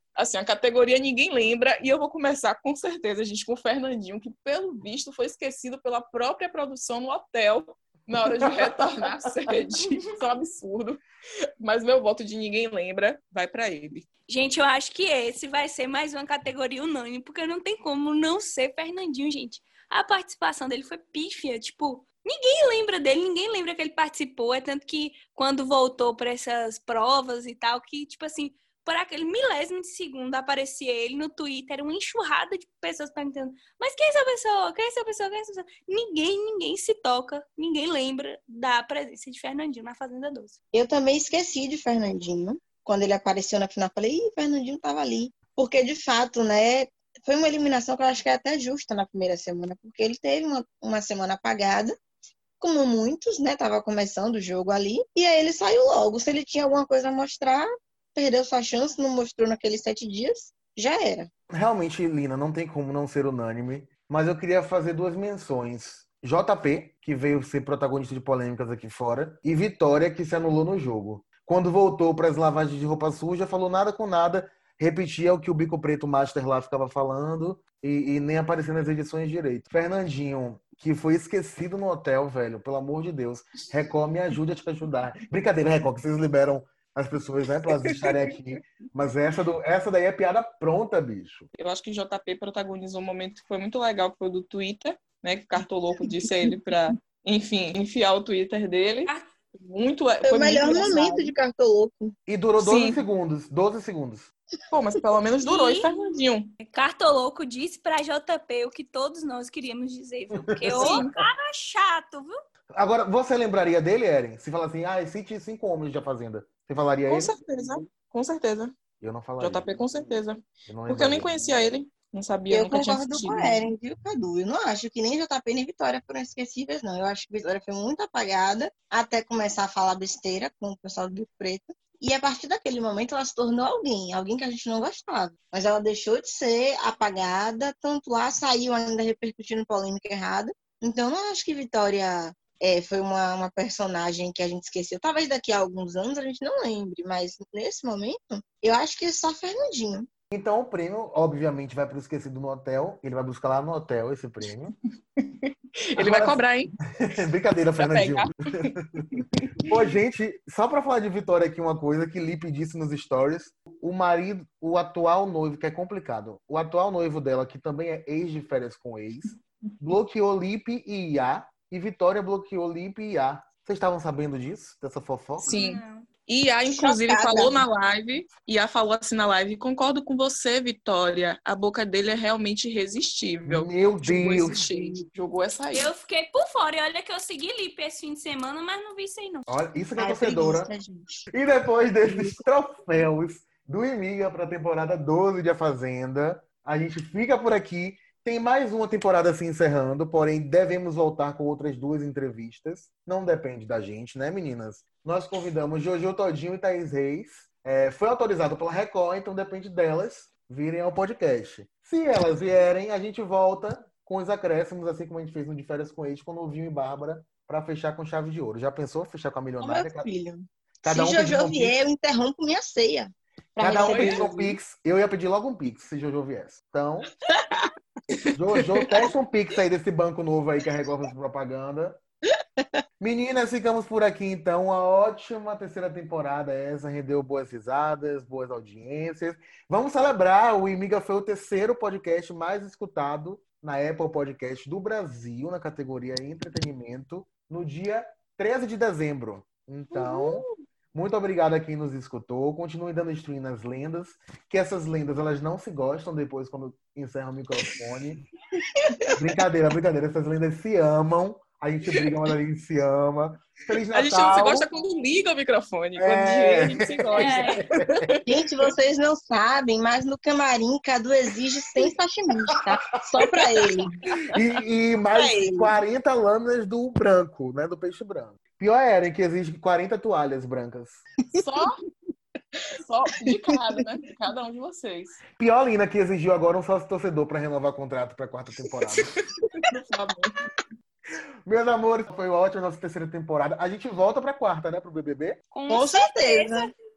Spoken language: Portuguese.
Assim, a categoria ninguém lembra, e eu vou começar com certeza, gente, com o Fernandinho, que pelo visto foi esquecido pela própria produção no hotel na hora de retornar à sede. Isso é um absurdo. Mas meu voto de ninguém lembra vai pra ele. gente, eu acho que esse vai ser mais uma categoria unânime, porque não tem como não ser Fernandinho, gente. A participação dele foi pífia, tipo, ninguém lembra dele, ninguém lembra que ele participou, é tanto que quando voltou para essas provas e tal, que tipo assim, por aquele milésimo de segundo aparecia ele no Twitter, uma enxurrada de pessoas perguntando: "Mas quem é essa pessoa? Quem é essa pessoa? Quem é essa pessoa?" Ninguém, ninguém se toca, ninguém lembra da presença de Fernandinho na Fazenda Doce. Eu também esqueci de Fernandinho. Quando ele apareceu na final, falei, ih, Fernandinho tava ali. Porque, de fato, né, foi uma eliminação que eu acho que é até justa na primeira semana, porque ele teve uma, uma semana apagada, como muitos, né, tava começando o jogo ali, e aí ele saiu logo. Se ele tinha alguma coisa a mostrar, perdeu sua chance, não mostrou naqueles sete dias, já era. Realmente, Lina, não tem como não ser unânime. Mas eu queria fazer duas menções. JP, que veio ser protagonista de polêmicas aqui fora, e Vitória, que se anulou no jogo. Quando voltou para as lavagens de roupa suja, falou nada com nada, repetia o que o Bico Preto Master lá ficava falando e, e nem aparecia nas edições direito. Fernandinho, que foi esquecido no hotel, velho, pelo amor de Deus. Record, me ajude a te ajudar. Brincadeira, Record, que vocês liberam as pessoas, né, para elas estarem aqui. Mas essa, do, essa daí é piada pronta, bicho. Eu acho que o JP protagonizou um momento que foi muito legal, que foi o do Twitter, né? Que o Cartoloco disse a ele pra, enfim, enfiar o Twitter dele. Muito, Foi, foi o melhor momento de Cartoloco. E durou 12 Sim. segundos. 12 segundos. Pô, mas pelo menos durou, Fernandinho. Cartoloco disse pra JP o que todos nós queríamos dizer, viu? Porque o Sim. cara é chato, viu? Agora, você lembraria dele, Eren? Se falar assim, ah, cite cinco homens de A Fazenda. Você falaria Com ele? certeza, com certeza. Eu não falaria. JP com certeza. Eu não Porque eu nem conhecia ele, não sabia, Eu nunca tinha concordo com a Eren, viu, Cadu? Eu não acho que nem JP nem Vitória foram esquecíveis, não. Eu acho que Vitória foi muito apagada até começar a falar besteira com o pessoal do Bico Preto. E a partir daquele momento ela se tornou alguém, alguém que a gente não gostava. Mas ela deixou de ser apagada, tanto lá saiu ainda repercutindo polêmica errada. Então eu não acho que Vitória é, foi uma, uma personagem que a gente esqueceu. Talvez daqui a alguns anos a gente não lembre, mas nesse momento eu acho que é só Fernandinho. Então o prêmio, obviamente, vai para o esquecido no hotel. Ele vai buscar lá no hotel esse prêmio. Ele vai Agora- cobrar, hein? Brincadeira, Vai Fernandinho. Pô, gente, só pra falar de Vitória aqui uma coisa que Lipe disse nos stories. O marido, o atual noivo, que é complicado. O atual noivo dela, que também é ex de férias com ex, bloqueou Lipe e Iá. E Vitória bloqueou Lipe e Iá. Vocês estavam sabendo disso? Dessa fofoca? Sim. E a, inclusive, Chocada. falou na live, e a falou assim na live, concordo com você, Vitória, a boca dele é realmente irresistível. Meu Jogou Deus. jogou essa aí. Eu fiquei por fora. E olha que eu segui Lipe esse fim de semana, mas não vi isso aí, não. Olha, isso que é Ai, torcedora. preguiça. E depois desses troféus do Imiga para a temporada 12 de A Fazenda, a gente fica por aqui. Tem mais uma temporada se encerrando, porém devemos voltar com outras duas entrevistas. Não depende da gente, né, meninas? Nós convidamos Jojo Todinho e Thaís Reis. É, foi autorizado pela Record, então depende delas virem ao podcast. Se elas vierem, a gente volta com os acréscimos, assim como a gente fez no De Férias com Ex, com Novinho e Bárbara, para fechar com chave de ouro. Já pensou fechar com a Ô, milionária? meu filho. Cada um Se pedindo Jojo um vier, eu interrompo minha ceia. Cada um pedindo um. Pix. Eu ia pedir logo um Pix se Jojo viesse. Então, Jojo, testa um Pix aí desse banco novo aí que a Record faz propaganda. Meninas, ficamos por aqui então. Uma ótima terceira temporada essa. Rendeu boas risadas, boas audiências. Vamos celebrar. O Imiga foi o terceiro podcast mais escutado na Apple Podcast do Brasil, na categoria entretenimento, no dia 13 de dezembro. Então, muito obrigado a quem nos escutou. Continue dando stream nas lendas, que essas lendas elas não se gostam depois quando encerram o microfone. brincadeira, brincadeira. Essas lendas se amam. A gente briga, mas a gente se ama. Feliz A gente não Natal. se gosta quando liga o microfone. Quando É. a gente se gosta. É, Gente, vocês não sabem, mas no camarim, Cadu exige 100 sashimis, tá? Só pra ele. E, e mais Ai. 40 lâminas do branco, né? Do peixe branco. Pior era que exige 40 toalhas brancas. Só, só de cada, né? De cada um de vocês. Pior Lina que exigiu agora um sócio torcedor para renovar contrato para quarta temporada. Por favor. Meus amores, foi ótimo a nossa terceira temporada. A gente volta pra quarta, né? Pro BBB. com Com certeza.